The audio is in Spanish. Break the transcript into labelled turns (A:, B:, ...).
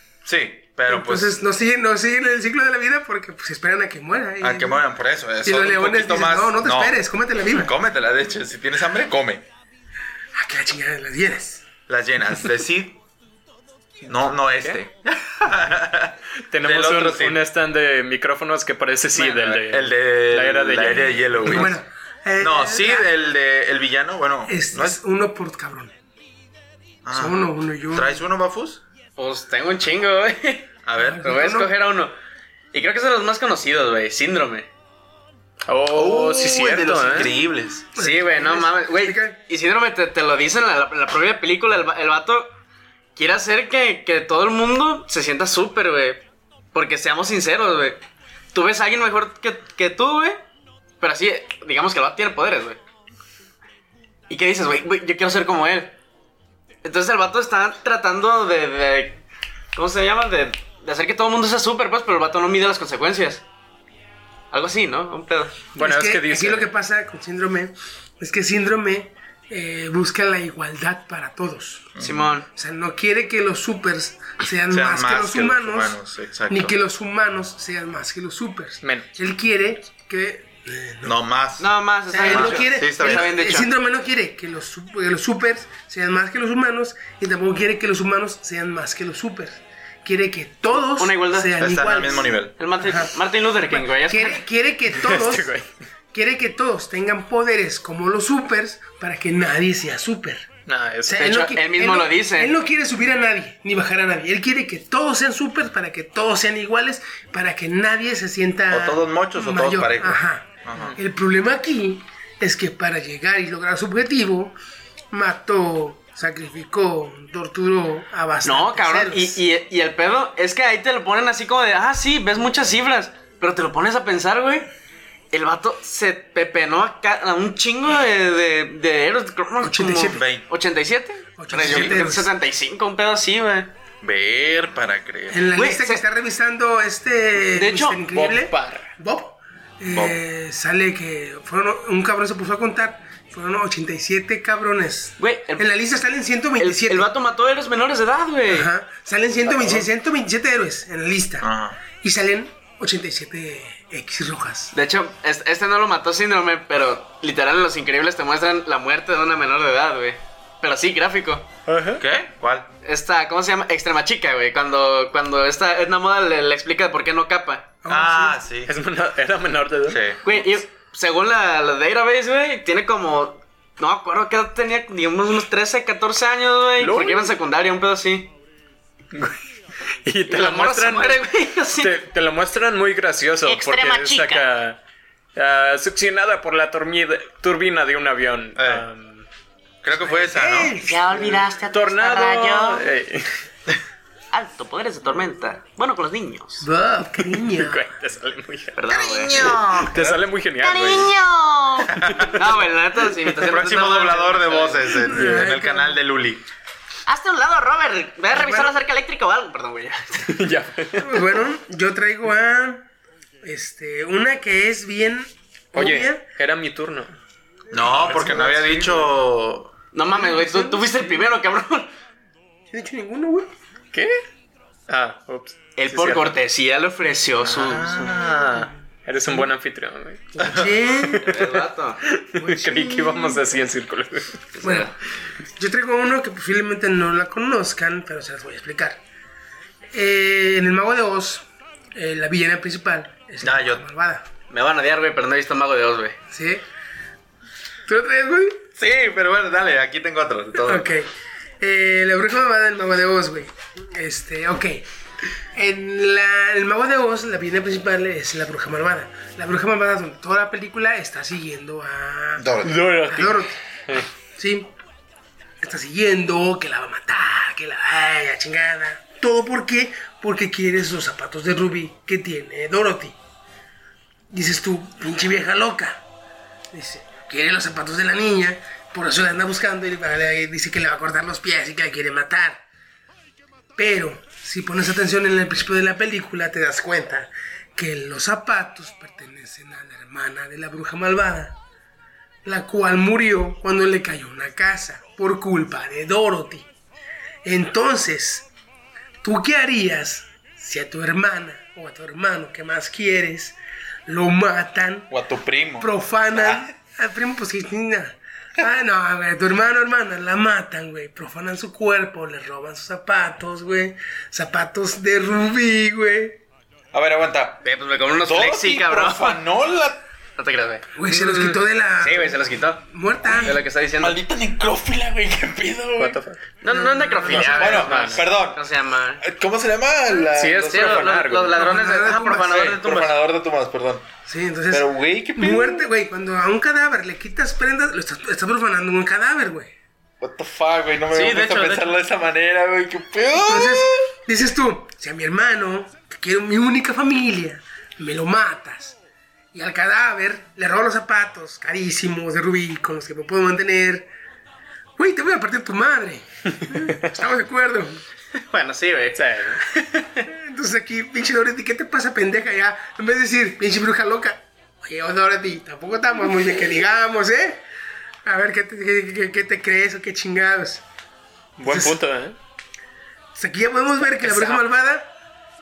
A: Sí, pero pues,
B: Entonces no siguen, no siguen el ciclo de la vida porque pues esperan a que muera. y-
A: pues... A que mueran por eso.
B: Y
A: son
B: los
A: un
B: leones
A: poquito
B: dicen,
A: más-
B: no, no te esperes, cómetela viva.
A: Cómetela, de hecho, si tienes hambre, come.
B: Ah, que la chingada, las llenas.
A: Las llenas, de Sid. No, no este.
C: Tenemos
A: del otro
C: un,
A: Sid.
C: un stand de micrófonos que parece sí, del de,
A: el de
C: la era de hielo.
A: hielo, güey.
B: Bueno, eh,
A: no,
B: eh,
A: Sid, el de el villano, bueno,
B: Es,
A: no
B: es
A: es.
B: uno por cabrón.
A: Ah.
B: Son uno, uno y uno.
A: ¿Traes uno, Bafus?
D: Pues tengo un chingo, güey.
A: A ver.
D: Pero voy a
B: Uno.
D: escoger a uno. Y creo que son los más conocidos, güey. Síndrome.
C: Oh, sí,
A: Uy, de los
C: cierto, ¿eh?
A: increíbles.
D: Sí, güey, no mames. Güey,
B: Explica.
D: y síndrome te, te lo dicen en la, en la propia película. El, va- el vato quiere hacer que, que todo el mundo se sienta súper, güey. Porque seamos sinceros, güey. Tú ves a alguien mejor que, que tú, güey. Pero así, digamos que el vato tiene poderes, güey. ¿Y qué dices, güey? Güey, Yo quiero ser como él. Entonces el vato está tratando de. de- ¿Cómo se llama? De, de hacer que todo el mundo sea súper, pues, pero el vato no mide las consecuencias. Algo así, ¿no? Un pedo.
C: Bueno, es, que,
B: aquí
C: dice.
B: lo que pasa con síndrome es que síndrome eh, busca la igualdad para todos.
D: Simón.
B: O sea, no quiere que los supers sean,
A: Sean
B: más, que los humanos,
A: exacto.
B: ni que los humanos sean más que los supers.
C: Menos.
B: Él quiere que
A: No más.
D: Nada más,
B: O
D: está
B: sea, él
D: bien
B: no
D: dicho.
B: quiere,
A: Sí, está
B: el-
A: bien.
D: Está bien
B: el
D: dicho.
B: síndrome no quiere que los, sup- que los supers sean más que los humanos y tampoco quiere que los humanos sean más que los supers. Quiere que todos
D: Una igualdad.
B: sean
A: Están al
B: iguales.
A: mismo nivel.
D: El Martin, Martin Luther King, güey. ya está.
B: Quiere, quiere que todos
C: Este güey.
B: quiere que todos tengan poderes como los supers para que nadie sea super.
C: Nah, es-
B: O sea,
D: De hecho,
B: qui-
D: él mismo
B: no-
D: lo dice.
B: Él no quiere subir a nadie ni bajar a nadie. Él quiere que todos sean supers para que todos sean iguales, para que nadie se sienta.
A: O todos mochos o todos parejos.
B: Ajá.
A: Ajá.
B: El problema aquí es que para llegar y lograr su objetivo, mató, sacrificó, torturó a bastantes
D: No, cabrón. Y,
B: seres.
D: y- y el pedo es que ahí te lo ponen así como de, ah, sí, ves muchas cifras. Pero te lo pones a pensar, güey. El vato se pepenó a, ca- a un chingo de, de, de héroes. creo que como
B: 87.
D: 20. 87.
B: 87
D: Creo que
B: héroes.
D: 75, un pedo así, güey.
A: Ver para creer.
B: En la
D: Güey,
B: lista
D: se-
B: que está revisando este.
D: De hecho,
B: Mr. Increíble,
C: Bob Parr.
B: Bob, eh, sale que fueron. Un cabrón se puso a contar. Fueron 87 cabrones.
D: Güey, el-
B: en la lista salen
D: El,
B: 127.
D: el vato mató héroes menores de edad, güey.
B: Ajá. Salen 126, 127 héroes en la lista.
A: Ajá.
B: Y salen 87 X rojas.
D: De hecho, es- este no lo mató Síndrome, pero literal en Los Increíbles te muestran la muerte de una menor de edad, güey. Pero sí, gráfico.
A: ¿Qué? ¿Cuál?
D: Esta, ¿cómo se llama? Extrema chica, güey. Cuando, cuando esta Edna Moda le, le explica por qué no capa.
B: Oh,
A: Ah, sí.
C: es menor- era menor de edad.
A: Sí.
D: Güey, y según la, la database, güey, tiene como. No me acuerdo qué edad tenía, digamos unos 13, 14 años, güey.
C: Lol.
D: Porque iba en secundaria, un pedo así.
C: Y
D: Y
C: te lo
D: la morra se
C: muestran.
D: muere, güey. Así.
C: Te, te lo muestran muy gracioso
E: Extrema
C: porque está acá ah, succionada por la tormida- turbina de un avión.
A: Eh.
C: Am,
A: Creo que fue esa, ¿no?
E: Ya olvidaste a tu
C: Ah, tornado.
E: rayo.
C: eh,
D: Alto, poderes de tormenta. Bueno, con los niños.
B: Bob, qué niño.
C: güey, te sale muy,
D: Perdón, güey.
E: Cariño.
C: te sale muy genial, güey.
E: Cariño.
D: No, güey, la neta, sí.
A: El próximo doblador de voces en, en el canal de Luli.
D: Hazte a un lado, Robert. Ve a revisar
B: Bueno.
D: la cerca eléctrica o algo. Perdón, güey.
C: Ya.
B: Bueno, yo traigo a. Este, una que es bien.
C: Oye,
B: obvia.
C: era mi turno.
A: No, porque no había dicho.
D: No mames, güey. Tú, tú fuiste el primero, cabrón.
B: No he dicho ninguno, güey.
C: ¿Qué? Ah, ups.
D: Él
C: Sí,
D: por
C: cierto.
D: cortesía le ofreció su.
C: Ah, eres un buen anfitrión, güey.
B: Oye.
D: su- El vato.
C: Creí que íbamos así en círculo. güey.
B: bueno, yo traigo uno que posiblemente no la conozcan, pero se las voy a explicar. Eh, en El Mago de Oz, eh, la villana principal es la
A: Ah, yo-
B: malvada.
D: Me van a odiar, güey, pero no he visto Mago de Oz, güey.
B: ¿Sí? ¿Tú lo traes, güey?
A: Sí, pero bueno, dale, aquí tengo otro. entonces.
B: Ok. Eh, la bruja malvada del mago de Oz, güey. Este, ok. En la, el mago de Oz, la villana principal es la bruja malvada. La bruja malvada, durante toda la película, está siguiendo a.
F: Dorothy.
B: a Dorothy. Sí. Está siguiendo, que la va a matar, que la vaya chingada. ¿Todo por qué? Porque quiere esos zapatos de Ruby que tiene Dorothy. Dices tú, pinche vieja loca. Dice, quiere los zapatos de la niña, por eso la anda buscando y le va- le dice que le va a cortar los pies y que la quiere matar. Pero si pones atención en el principio de la película, te das cuenta que los zapatos pertenecen a la hermana de la bruja malvada la cual murió cuando le cayó una casa por culpa de Dorothy. Entonces, ¿tú qué harías si a tu hermana o a tu hermano que más quieres lo matan,
A: O a tu primo.
D: Ah.
B: profanan al primo pues sí, ni nada. Ah, no, a ver, tu hermano o hermana la matan, güey. Profanan su cuerpo, le roban sus zapatos, güey. Zapatos de rubí, güey.
A: A ver, aguanta.
D: Güey, pues me compré unos
A: Dorothy
D: flexi, cabrón.
A: profanó la
D: No te creas, güey.
B: Güey, se los quitó de la
D: Sí, güey, se los quitó.
B: muerta.
D: Es lo que está diciendo.
A: maldita necrófila, güey. ¿Qué pedo, güey?
D: No, no es necrofilia.
A: Bueno,
D: güey, no, no.
A: perdón.
D: ¿Cómo se llama?
A: Eh, ¿Cómo se llama? La,
C: Sí, es
A: Ah, los
D: Sí, los,
C: profanar,
D: los
C: güey.
D: ladrones de.
B: Profanador
D: Ah,
B: de
D: profanador de tumbas.
A: profanador de tumbas, perdón.
B: Sí, entonces.
A: Pero, güey, ¿qué pedo?
B: Muerte, güey. Cuando a un cadáver le quitas prendas, lo estás, estás profanando un cadáver, güey.
A: What the fuck, güey. No me
D: Sí,
A: voy
D: de
A: a
D: hecho, de
A: pensarlo de esa manera, güey. ¿Qué pedo?
B: Entonces, dices tú, si a mi hermano, que quiero mi única familia, me lo matas. Y al cadáver le robo los zapatos carísimos de rubí con los que me puedo mantener. Güey, te voy a partir tu madre. Estamos de acuerdo.
D: Bueno, sí, güey.
B: Entonces aquí, pinche Dorothy, ¿qué te pasa, pendeja? Ya, en vez de decir, pinche bruja loca, oye, oh, Dorothy, tampoco estamos muy de que digamos, ¿eh? A ver, ¿qué te, qué- qué- qué te crees o qué chingados?
C: Buen punto, ¿eh?
B: Entonces aquí ya podemos ver que la bruja malvada